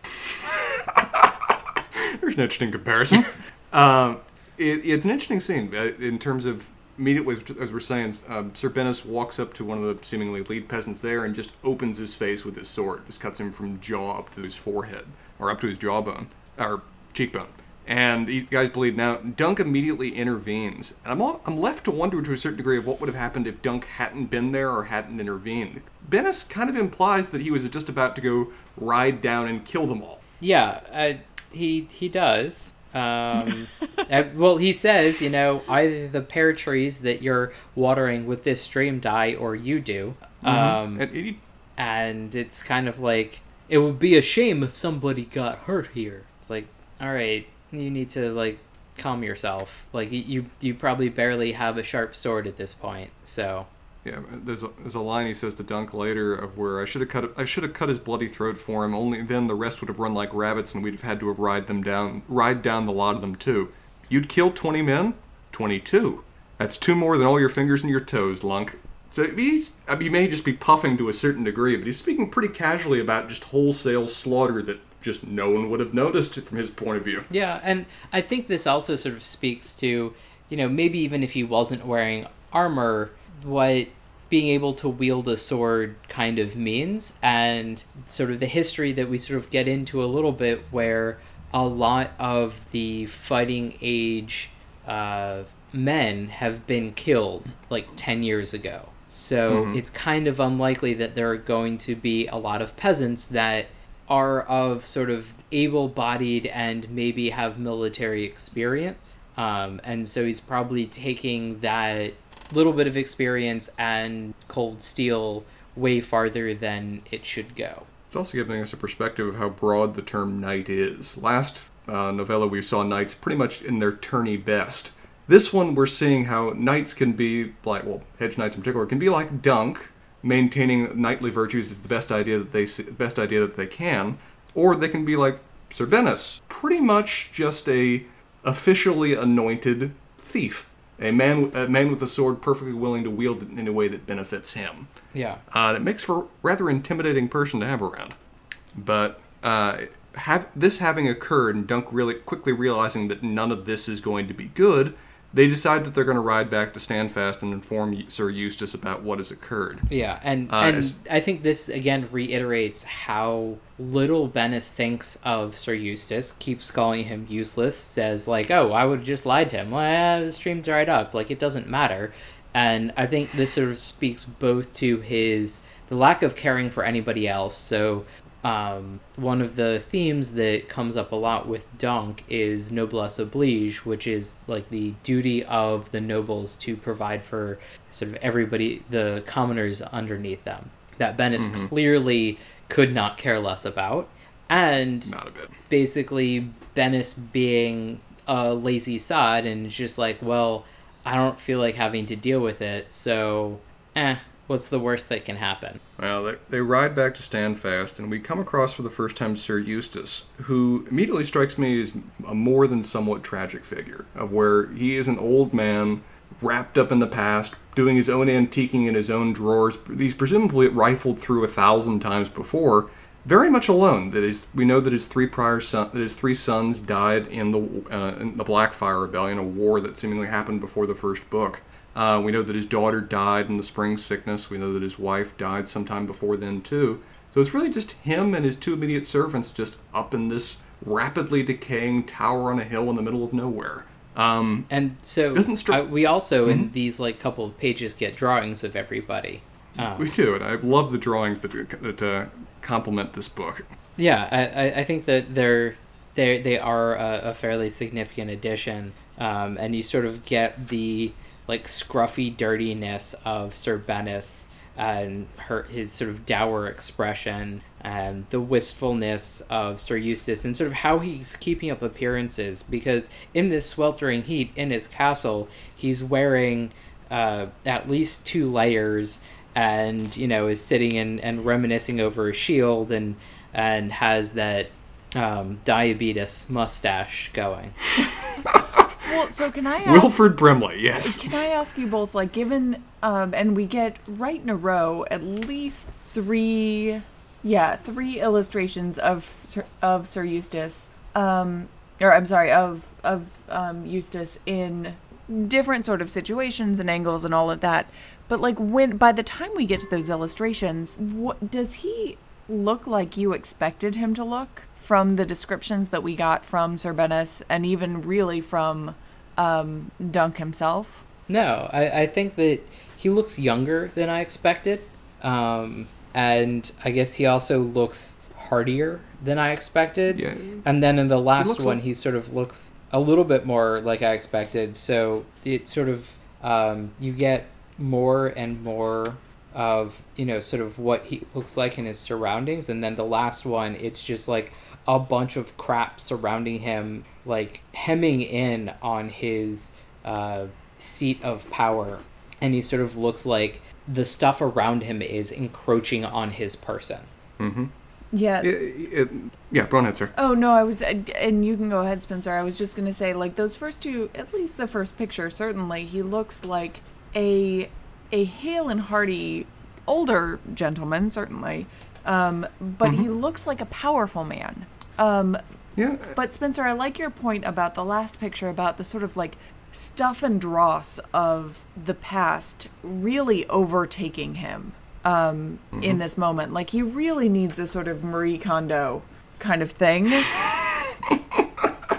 There's an interesting comparison. um, it, it's an interesting scene uh, in terms of immediately, as we're saying, um, Sir Bennis walks up to one of the seemingly lead peasants there and just opens his face with his sword, just cuts him from jaw up to his forehead, or up to his jawbone, or cheekbone. And these guys bleed now. Dunk immediately intervenes, and I'm all, I'm left to wonder to a certain degree of what would have happened if Dunk hadn't been there or hadn't intervened. Bennis kind of implies that he was just about to go ride down and kill them all. Yeah, uh, he he does. Um, well, he says, you know, either the pear trees that you're watering with this stream die, or you do. Um, And he, and it's kind of like it would be a shame if somebody got hurt here. It's like, all right, you need to like calm yourself. Like you, you probably barely have a sharp sword at this point, so. Yeah, there's a, there's a line he says to Dunk later of where I should have cut I should have cut his bloody throat for him. Only then the rest would have run like rabbits, and we'd have had to have ride them down, ride down the lot of them too. You'd kill twenty men, twenty two. That's two more than all your fingers and your toes, Lunk. So he's I mean, he may just be puffing to a certain degree, but he's speaking pretty casually about just wholesale slaughter that just no one would have noticed from his point of view. Yeah, and I think this also sort of speaks to, you know, maybe even if he wasn't wearing armor, what being able to wield a sword kind of means, and sort of the history that we sort of get into a little bit where a lot of the fighting age uh, men have been killed like 10 years ago. So it's kind of unlikely that there are going to be a lot of peasants that are of sort of able bodied and maybe have military experience. Um, and so he's probably taking that little bit of experience and cold steel way farther than it should go. It's also giving us a perspective of how broad the term knight is. Last uh, novella, we saw knights pretty much in their tourney best. This one, we're seeing how knights can be like, well, hedge knights in particular, can be like Dunk, maintaining knightly virtues is the best idea that they s- best idea that they can, or they can be like Sir Bennis, pretty much just a officially anointed thief, a man a man with a sword perfectly willing to wield it in a way that benefits him. Yeah. Uh, it makes for a rather intimidating person to have around. But uh, have this having occurred and Dunk really quickly realizing that none of this is going to be good, they decide that they're going to ride back to Standfast and inform Sir Eustace about what has occurred. Yeah, and Uh, and I think this again reiterates how little Bennis thinks of Sir Eustace. Keeps calling him useless. Says like, "Oh, I would have just lied to him. Well, the stream dried up. Like it doesn't matter." And I think this sort of speaks both to his the lack of caring for anybody else. So um, one of the themes that comes up a lot with Dunk is noblesse oblige, which is like the duty of the nobles to provide for sort of everybody, the commoners underneath them. that Bennis clearly could not care less about. And Not a bit. basically Bennis being a lazy sod and just like, well, I don't feel like having to deal with it, so eh, what's the worst that can happen? Well, they, they ride back to Standfast, and we come across for the first time Sir Eustace, who immediately strikes me as a more than somewhat tragic figure, of where he is an old man wrapped up in the past, doing his own antiquing in his own drawers. He's presumably rifled through a thousand times before, very much alone. That is, we know that his three prior son, that his three sons died in the uh, in the Blackfyre Rebellion, a war that seemingly happened before the first book. Uh, we know that his daughter died in the spring sickness. We know that his wife died sometime before then too. So it's really just him and his two immediate servants just up in this rapidly decaying tower on a hill in the middle of nowhere. Um, And so Doesn't uh, we also in these like couple of pages get drawings of everybody. Um, we do, and I love the drawings that that uh, complement this book. Yeah, I, I- I think that they're they they are a, a fairly significant addition, um, and you sort of get the like scruffy dirtiness of Sir Bennis and her his sort of dour expression and the wistfulness of Sir Eustace and sort of how he's keeping up appearances because in this sweltering heat in his castle he's wearing uh, at least two layers and you know is sitting and, and reminiscing over a shield and and has that um, diabetes mustache going. Well, so can I ask? Wilford Brimley, yes. Can I ask you both, like, given, um, and we get right in a row at least three, yeah, three illustrations of Sir, of Sir Eustace, um, or I'm sorry, of of um, Eustace in different sort of situations and angles and all of that. But like, when by the time we get to those illustrations, what does he look like you expected him to look from the descriptions that we got from Sir Bennis and even really from um, Dunk himself? No, I, I think that he looks younger than I expected. Um, and I guess he also looks hardier than I expected. Yeah. And then in the last looks one, like- he sort of looks a little bit more like I expected. So it sort of, um, you get more and more of, you know, sort of what he looks like in his surroundings. And then the last one, it's just like a bunch of crap surrounding him, like hemming in on his uh, seat of power. And he sort of looks like the stuff around him is encroaching on his person. Yeah. It, it, yeah, go ahead, sir. Oh no, I was, and you can go ahead, Spencer. I was just gonna say, like those first two, at least the first picture, certainly he looks like a a hale and hearty older gentleman, certainly, um, but he looks like a powerful man. Um, Yeah, but Spencer, I like your point about the last picture about the sort of like stuff and dross of the past really overtaking him um, in this moment. Like he really needs a sort of Marie Kondo kind of thing to